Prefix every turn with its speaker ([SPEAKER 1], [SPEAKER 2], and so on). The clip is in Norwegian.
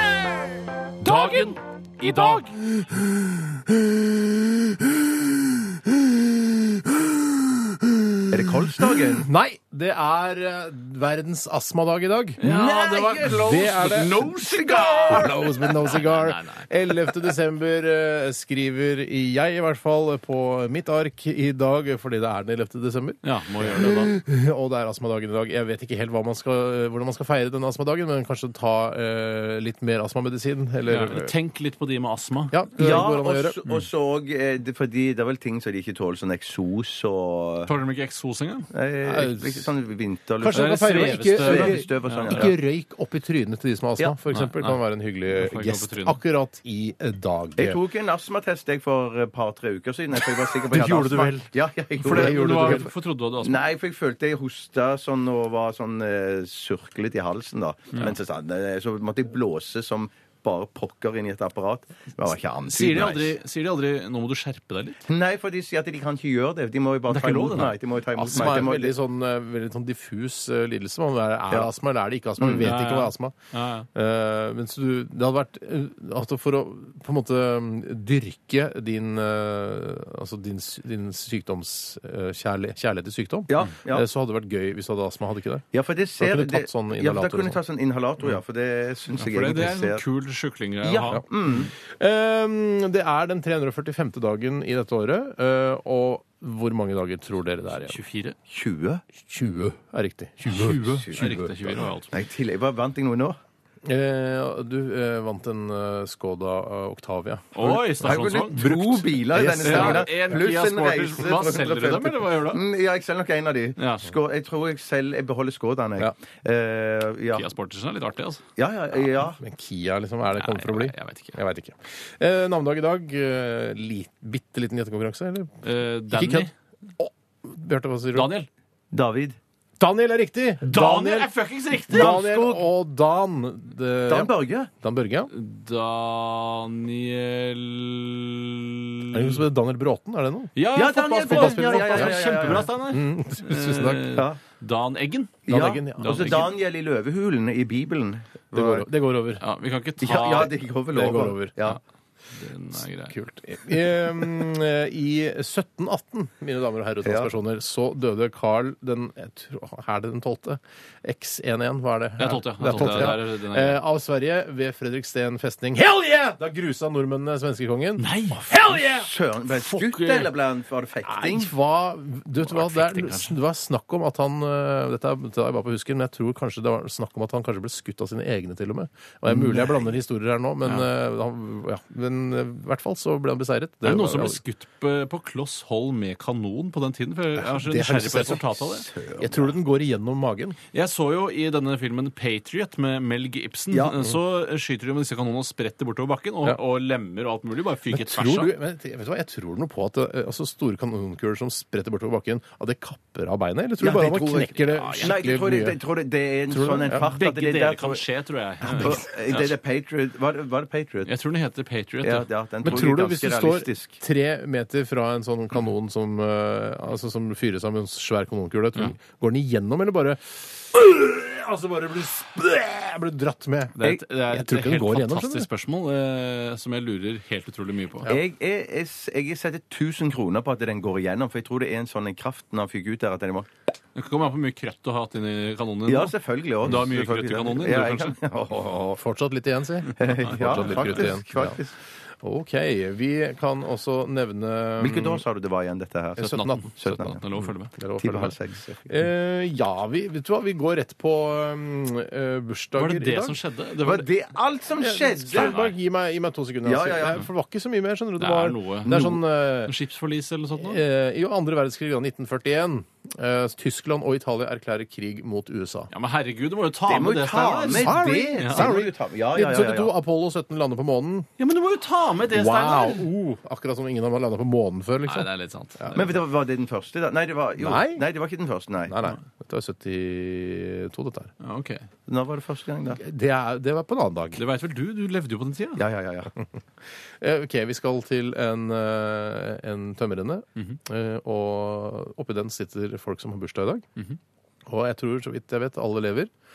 [SPEAKER 1] Dagen. I dag.
[SPEAKER 2] Er det kolsdagen?
[SPEAKER 3] Nei, det er eh, verdens astmadag i dag.
[SPEAKER 1] Ja, det var close.
[SPEAKER 3] Det er det.
[SPEAKER 1] No cigar!
[SPEAKER 3] Close with no cigar. 11. desember eh, skriver jeg i hvert fall på mitt ark i dag, fordi det er den 11. desember.
[SPEAKER 1] Ja, må gjøre det, da.
[SPEAKER 3] Og det er astmadagen i dag. Jeg vet ikke helt hva man skal, eh, hvordan man skal feire denne astmadagen, men kanskje ta eh, litt mer astmamedisin, eller
[SPEAKER 1] Ja, Tenk litt på de med astma.
[SPEAKER 3] Ja, det
[SPEAKER 2] Ja,
[SPEAKER 3] går an å
[SPEAKER 2] og
[SPEAKER 3] gjøre.
[SPEAKER 2] så- og så òg Fordi det er vel ting som de ikke tåler, sånn eksos og
[SPEAKER 1] Tåler de ikke eksos engang?
[SPEAKER 2] eh, liksom Sånn vinterluft
[SPEAKER 3] Kanskje man kan feire med ikke,
[SPEAKER 1] Svevestøv.
[SPEAKER 2] Svevestøv og sånn. ja.
[SPEAKER 3] ikke røyk opp i trynet til de som har astma,
[SPEAKER 2] Ja.
[SPEAKER 3] for eksempel.
[SPEAKER 1] Nei,
[SPEAKER 3] Kan
[SPEAKER 1] nei.
[SPEAKER 3] være en
[SPEAKER 1] får
[SPEAKER 3] hyggelig
[SPEAKER 1] ikke opp i
[SPEAKER 3] gest
[SPEAKER 1] trynet.
[SPEAKER 3] akkurat i dag.
[SPEAKER 2] Jeg tok en astmatest jeg for et par-tre uker siden. For jeg var sikker på at jeg hadde
[SPEAKER 3] Gjorde du
[SPEAKER 2] astma.
[SPEAKER 3] vel?
[SPEAKER 2] Ja, ja, jeg gjorde
[SPEAKER 1] For det,
[SPEAKER 2] det.
[SPEAKER 3] gjorde
[SPEAKER 1] du
[SPEAKER 3] du
[SPEAKER 1] var,
[SPEAKER 3] vel.
[SPEAKER 1] for trodde du hadde astma?
[SPEAKER 2] Nei, for jeg følte jeg hosta sånn og var sånn eh, surklet i halsen, da. Men så, sa han, eh, så måtte jeg blåse som bare pokker inn i et apparat. Det var ikke annet.
[SPEAKER 1] Sier de, aldri, sier de aldri 'nå må du skjerpe deg litt'?
[SPEAKER 2] Nei, for de sier at de kan ikke gjøre det. De må jo bare
[SPEAKER 1] Det er
[SPEAKER 2] ta
[SPEAKER 1] ikke lov,
[SPEAKER 2] imot
[SPEAKER 1] det,
[SPEAKER 2] meg.
[SPEAKER 1] nei.
[SPEAKER 2] De må jo ta imot
[SPEAKER 3] Astma
[SPEAKER 2] meg.
[SPEAKER 3] er
[SPEAKER 2] De
[SPEAKER 3] en
[SPEAKER 2] må,
[SPEAKER 3] veldig sånn, eh, veldig sånn diffus eh, lidelse. Man er er det
[SPEAKER 2] Ja.
[SPEAKER 3] astma eller er det ikke
[SPEAKER 1] Mm.
[SPEAKER 3] astma? Vi vet ikke hva er astma.
[SPEAKER 1] Ja, ja.
[SPEAKER 3] Eh, mens du, det hadde vært eh, altså For å på en måte mm, dyrke din, eh, altså din, s- din sykdoms eh, kjærli- kjærlighet til sykdom,
[SPEAKER 2] Ja, ja.
[SPEAKER 3] eh, så hadde det vært gøy hvis du hadde astma. Hadde ikke det?
[SPEAKER 2] ja, for det
[SPEAKER 3] Da
[SPEAKER 2] ser
[SPEAKER 3] kunne du tatt
[SPEAKER 2] det-
[SPEAKER 3] sånn
[SPEAKER 2] Ja, for da
[SPEAKER 3] inhalator
[SPEAKER 2] kunne
[SPEAKER 3] og
[SPEAKER 2] jeg tatt sånn inhalator, ja. For det syns jeg
[SPEAKER 1] For det, det er
[SPEAKER 2] egentlig
[SPEAKER 1] en
[SPEAKER 2] ser
[SPEAKER 1] kul syklinggreie å
[SPEAKER 2] Ja. Mm.
[SPEAKER 1] ha.
[SPEAKER 3] Eh, det er den 345. dagen i dette året, eh, og hvor mange dager tror dere det er igjen?
[SPEAKER 1] 24?
[SPEAKER 2] 20?
[SPEAKER 3] 20 er riktig.
[SPEAKER 1] 20. Ja, riktig, 24 var alt.
[SPEAKER 2] Nei, til, hva vant jeg noe nå?
[SPEAKER 3] Eh, du eh, vant en eh, Skoda eh, Octavia.
[SPEAKER 1] Oi,
[SPEAKER 2] Jeg har gått
[SPEAKER 1] stasjonsvogn.
[SPEAKER 2] litt to biler i denne sesongen.
[SPEAKER 1] Ja,
[SPEAKER 2] da.
[SPEAKER 1] en
[SPEAKER 2] Pluss
[SPEAKER 1] Kia
[SPEAKER 2] en
[SPEAKER 1] Sportage.
[SPEAKER 2] reise
[SPEAKER 1] Hva
[SPEAKER 2] fra
[SPEAKER 1] selger du dem,
[SPEAKER 2] 150.
[SPEAKER 1] eller hva gjør du?
[SPEAKER 2] Mm, Ja, jeg selger nok en av de.
[SPEAKER 1] Ja.
[SPEAKER 2] Skå- jeg tror jeg selv jeg beholder Skådan, jeg.
[SPEAKER 3] Ja.
[SPEAKER 2] Eh, ja.
[SPEAKER 1] Kia Sportagen er litt artig, altså.
[SPEAKER 2] ja, ja, ja.
[SPEAKER 3] Men Kia, liksom, er det kommet for å bli?
[SPEAKER 1] Nei, jeg vet ikke.
[SPEAKER 3] Jeg veit ikke. Eh, navnedag i dag. Eh, li, bitte liten gjettekonkurranse, eller?
[SPEAKER 1] Eh,
[SPEAKER 3] Ikke
[SPEAKER 1] Danny.
[SPEAKER 3] kødd. Å, Bjarte, hva sier du?
[SPEAKER 1] Daniel.
[SPEAKER 2] David.
[SPEAKER 3] Daniel er riktig!
[SPEAKER 1] Daniel er fuckings riktig!
[SPEAKER 3] Daniel og Dan. Det-
[SPEAKER 2] Dan Børge.
[SPEAKER 3] Dan Børge, ja. Er det
[SPEAKER 1] Daniel
[SPEAKER 3] noe som heter Daniel Bråten? Er det noe? Mm,
[SPEAKER 1] Ja,
[SPEAKER 2] Ja,
[SPEAKER 1] fotballspiller.
[SPEAKER 2] Daniel Bråten, ja, ja, ja, ja, ja, ja.
[SPEAKER 1] Kjempebra, Steinar.
[SPEAKER 3] Tusen takk.
[SPEAKER 1] Eh,
[SPEAKER 2] Ja.
[SPEAKER 1] Dan Eggen.
[SPEAKER 3] Dan
[SPEAKER 2] Ja.
[SPEAKER 3] Eggen, ja.
[SPEAKER 2] Og så Daniel i løvehulen i Bibelen.
[SPEAKER 3] Det går, det går over.
[SPEAKER 1] Ja, vi kan ikke ta
[SPEAKER 2] Ja, ja, det går vel
[SPEAKER 3] Det
[SPEAKER 2] over.
[SPEAKER 3] går over.
[SPEAKER 2] Ja.
[SPEAKER 1] den er grei.
[SPEAKER 3] Kult. Ehm, eh, I 1718, mine damer og herrer, og transpersoner, så døde Carl den jeg tror- Er det den tolvte? X11, hva er det?
[SPEAKER 1] Det er tolvte, ja.
[SPEAKER 3] Det er tolvte, ja.
[SPEAKER 1] Det er- det er-
[SPEAKER 3] Eh, Av Sverige, ved Fredriksten festning. Hell yeah! Da grusa nordmennene svenskekongen.
[SPEAKER 1] Nei!
[SPEAKER 3] Hell yeah!
[SPEAKER 2] Søren, ble han skutt,
[SPEAKER 1] Fuck, eh.
[SPEAKER 2] eller ble han, var det
[SPEAKER 3] Nei,
[SPEAKER 2] fekting?
[SPEAKER 3] hva, du vet hva, det, er,
[SPEAKER 1] Fekting, kanskje.
[SPEAKER 3] det var snakk om at han eh, Dette er, dette er jeg bare på husken, men jeg tror kanskje det var snakk om at han kanskje ble skutt av sine egne, til og med. Og
[SPEAKER 1] Mm.
[SPEAKER 3] det er mulig jeg blander historier her nå, men eh, han- ja, men, eh, i hvert fall så ble han beseiret.
[SPEAKER 1] Det er
[SPEAKER 3] var-
[SPEAKER 1] noen som ble skutt på, på kloss hold med kanon på den tiden. For jeg er så
[SPEAKER 3] Det er
[SPEAKER 1] nysgjerrig på
[SPEAKER 3] helt
[SPEAKER 1] resultatet av det.
[SPEAKER 3] Jeg tror den går igjennom magen.
[SPEAKER 1] Jeg så jo i denne filmen Patriot med Mel Gibson, så skyter de med disse kanonene og spretter bortover bakken, og,
[SPEAKER 3] Ja.
[SPEAKER 1] og lemmer og alt mulig. Bare fyker tvers
[SPEAKER 3] Tror
[SPEAKER 1] av.
[SPEAKER 3] du, men, vet du hva, jeg tror noe på at eh, altså, store kanonkuler som spretter bortover bakken, at det kapper av beinet? Eller tror
[SPEAKER 2] Ja,
[SPEAKER 3] du bare
[SPEAKER 2] det
[SPEAKER 3] at man
[SPEAKER 2] tror jeg.
[SPEAKER 3] knekker det
[SPEAKER 2] Nei, jeg
[SPEAKER 3] skikkelig
[SPEAKER 2] tror det,
[SPEAKER 3] mye?
[SPEAKER 2] jeg tror det, det er en
[SPEAKER 3] Tror du
[SPEAKER 2] sånn
[SPEAKER 3] det?
[SPEAKER 2] en
[SPEAKER 3] Ja.
[SPEAKER 2] fart at
[SPEAKER 1] Begge
[SPEAKER 2] det
[SPEAKER 1] deler
[SPEAKER 2] der
[SPEAKER 1] kan skje, tror jeg.
[SPEAKER 2] Og, eh, Det er Patriot. Var det, var det Patriot?
[SPEAKER 1] Jeg tror den heter Patriot.
[SPEAKER 2] Ja,
[SPEAKER 1] Ja,
[SPEAKER 2] ja, den
[SPEAKER 3] Men
[SPEAKER 2] tror
[SPEAKER 3] tror
[SPEAKER 2] jeg
[SPEAKER 3] du
[SPEAKER 2] er
[SPEAKER 3] hvis du
[SPEAKER 2] ganske
[SPEAKER 3] står
[SPEAKER 2] realistisk.
[SPEAKER 3] tre meter fra en sånn kanon som, eh, altså, som fyres av med en svær kanonkule, tror du- går den igjennom, eller bare Altså bare blir, sp- blir dratt med?
[SPEAKER 1] Det er et, det er
[SPEAKER 3] jeg
[SPEAKER 1] et
[SPEAKER 3] tror ikke den
[SPEAKER 1] helt
[SPEAKER 3] går igjennom.
[SPEAKER 1] fantastisk spørsmål eh, som jeg lurer helt utrolig mye på.
[SPEAKER 2] Jeg, jeg, jeg, jeg setter 1000 kroner på at den går igjennom, for jeg tror det er en sånn en kraft når han fyker ut der at den må
[SPEAKER 1] Det kommer an på hvor mye krøtt du har hatt inni kanonen din.
[SPEAKER 2] Ja,
[SPEAKER 1] nå.
[SPEAKER 2] selvfølgelig. Også.
[SPEAKER 1] Du har mye
[SPEAKER 2] Selvfølgelig.
[SPEAKER 1] krøtt i kanonen din, du,
[SPEAKER 2] Ja, jeg
[SPEAKER 1] kanskje?
[SPEAKER 2] kan- Åh,
[SPEAKER 3] Fortsatt litt igjen, si.
[SPEAKER 2] Ja,
[SPEAKER 3] Fortsatt litt krutt igjen.
[SPEAKER 2] faktisk. faktisk.
[SPEAKER 3] OK. Vi kan også nevne mm,
[SPEAKER 2] Hvilket
[SPEAKER 3] Um,
[SPEAKER 2] år sa du det var igjen, dette her?
[SPEAKER 3] 1718.
[SPEAKER 2] 17,
[SPEAKER 1] Det er lov å følge med.
[SPEAKER 3] Det er lov å
[SPEAKER 2] Ti på
[SPEAKER 3] følge
[SPEAKER 2] halv
[SPEAKER 3] med.
[SPEAKER 2] seks.
[SPEAKER 3] Eh, ja, vi, vet du hva, vi går rett på um, eh, bursdager
[SPEAKER 1] Var det
[SPEAKER 3] i
[SPEAKER 1] det
[SPEAKER 3] dag.
[SPEAKER 1] som skjedde? Det
[SPEAKER 2] Var
[SPEAKER 1] var det.
[SPEAKER 2] det alt som
[SPEAKER 3] Skjedde?
[SPEAKER 2] skjedde?
[SPEAKER 3] Bare gi meg, gi meg to sekunder.
[SPEAKER 2] Ja,
[SPEAKER 3] altså.
[SPEAKER 2] ja, ja.
[SPEAKER 3] Eh, For det var ikke så mye mer, skjønner du.
[SPEAKER 1] Det
[SPEAKER 3] var,
[SPEAKER 1] er noe.
[SPEAKER 3] det er sånn eh,
[SPEAKER 1] Skipsforlis eller noe sånt? nå?
[SPEAKER 3] eh, I andre verdenskrig, da, 1941, Eh, Tyskland og Italia erklærer krig mot USA.
[SPEAKER 1] Ja, men herregud, du må jo ta
[SPEAKER 2] Det må
[SPEAKER 1] med
[SPEAKER 2] jo
[SPEAKER 1] det. altså.
[SPEAKER 2] ta
[SPEAKER 1] Steinar.
[SPEAKER 2] med
[SPEAKER 3] Sorry.
[SPEAKER 2] det! det!
[SPEAKER 3] Sorry.
[SPEAKER 2] må du ta med. Ja, ja, ja,
[SPEAKER 3] 1972
[SPEAKER 2] ja.
[SPEAKER 3] Apollo 17 lander på månen.
[SPEAKER 1] Ja, men du må jo ta med det, Steinar.
[SPEAKER 3] Wow! Oh, akkurat som ingen har landa på månen før,
[SPEAKER 1] Nei,
[SPEAKER 3] liksom.
[SPEAKER 1] det er litt sant.
[SPEAKER 2] Men vet du, var det den første, da? Nei, det var, jo,
[SPEAKER 3] Nei.
[SPEAKER 2] nei. det var ikke den første, nei.
[SPEAKER 3] Nei, nei. Dette er 72, dette her.
[SPEAKER 1] Ja, ok.
[SPEAKER 2] Når var det første gang, da?
[SPEAKER 3] Det, er, det var på en annen dag.
[SPEAKER 1] Det veit vel du? Du levde jo på den tida.
[SPEAKER 2] Ja, ja, ja. ja.
[SPEAKER 3] Eh, OK, vi skal til en, eh, en tømmerrenne.
[SPEAKER 1] Mhm.
[SPEAKER 3] Eh, Og oppi den sitter folk som har bursdag i dag.
[SPEAKER 1] Mhm.
[SPEAKER 3] Og jeg tror, så vidt jeg vet, alle lever.